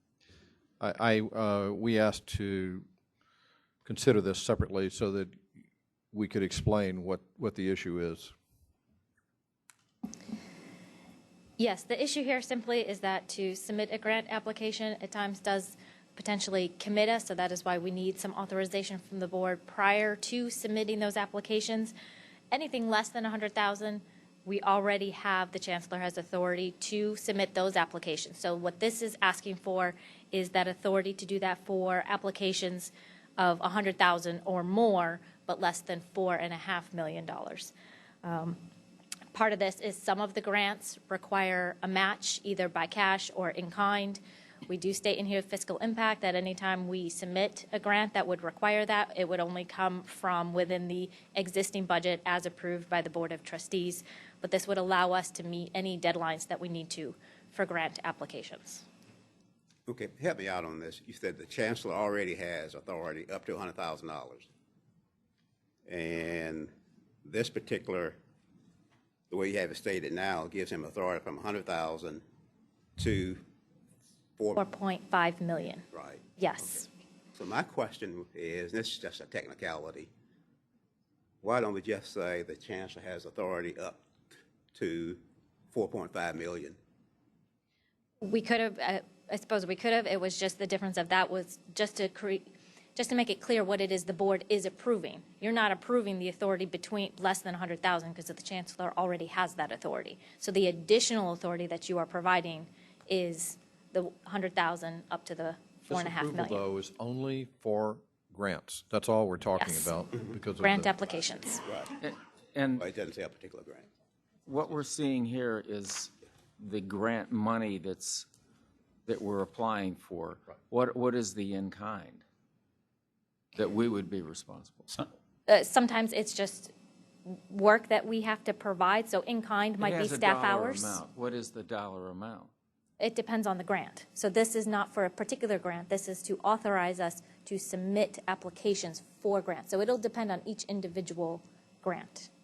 I, I, uh, we asked to consider this separately so that we could explain what, what the issue is. Yes, the issue here simply is that to submit a grant application at times does potentially commit us, so that is why we need some authorization from the board prior to submitting those applications. Anything less than 100,000, we already have, the chancellor has authority to submit those applications. So what this is asking for is that authority to do that for applications of 100,000 or more, but less than $4.5 million. dollars part of this is some of the grants require a match either by cash or in kind. We do state in here fiscal impact that anytime we submit a grant that would require that, it would only come from within the existing budget as approved by the Board of Trustees. But this would allow us to meet any deadlines that we need to for grant applications. Okay, help me out on this. You said the chancellor already has authority up to hundred thousand dollars. And this particular, the way you have it stated now, gives him authority from a hundred thousand to four, 4.5 million. right? Yes. So my question is, and this is just a technicality, why don't we just say the chancellor has authority up to four point five million? We could have, uh, I suppose we could have, it was just the difference of that was just to create, just to make it clear what it is the board is approving. You're not approving the authority between less than 100,000 because the chancellor already has that authority. So the additional authority that you are providing is the 100,000 up to the four and a half This approval, million. though, is only for grants. That's all we're talking Yes. Mm-hmm. about because of Grant the- applications. Well, And it doesn't say a particular grant. what we're seeing here is the grant money that's, that we're applying for. What, what is the in-kind that we would be responsible? Uh, Sometimes it's just work that we have to provide, so in-kind It might be has a staff dollar hours. amount. What is the dollar amount? It depends on the grant. So this is not for a particular grant, this is to authorize us to submit applications for grants. So it'll depend on each individual grant.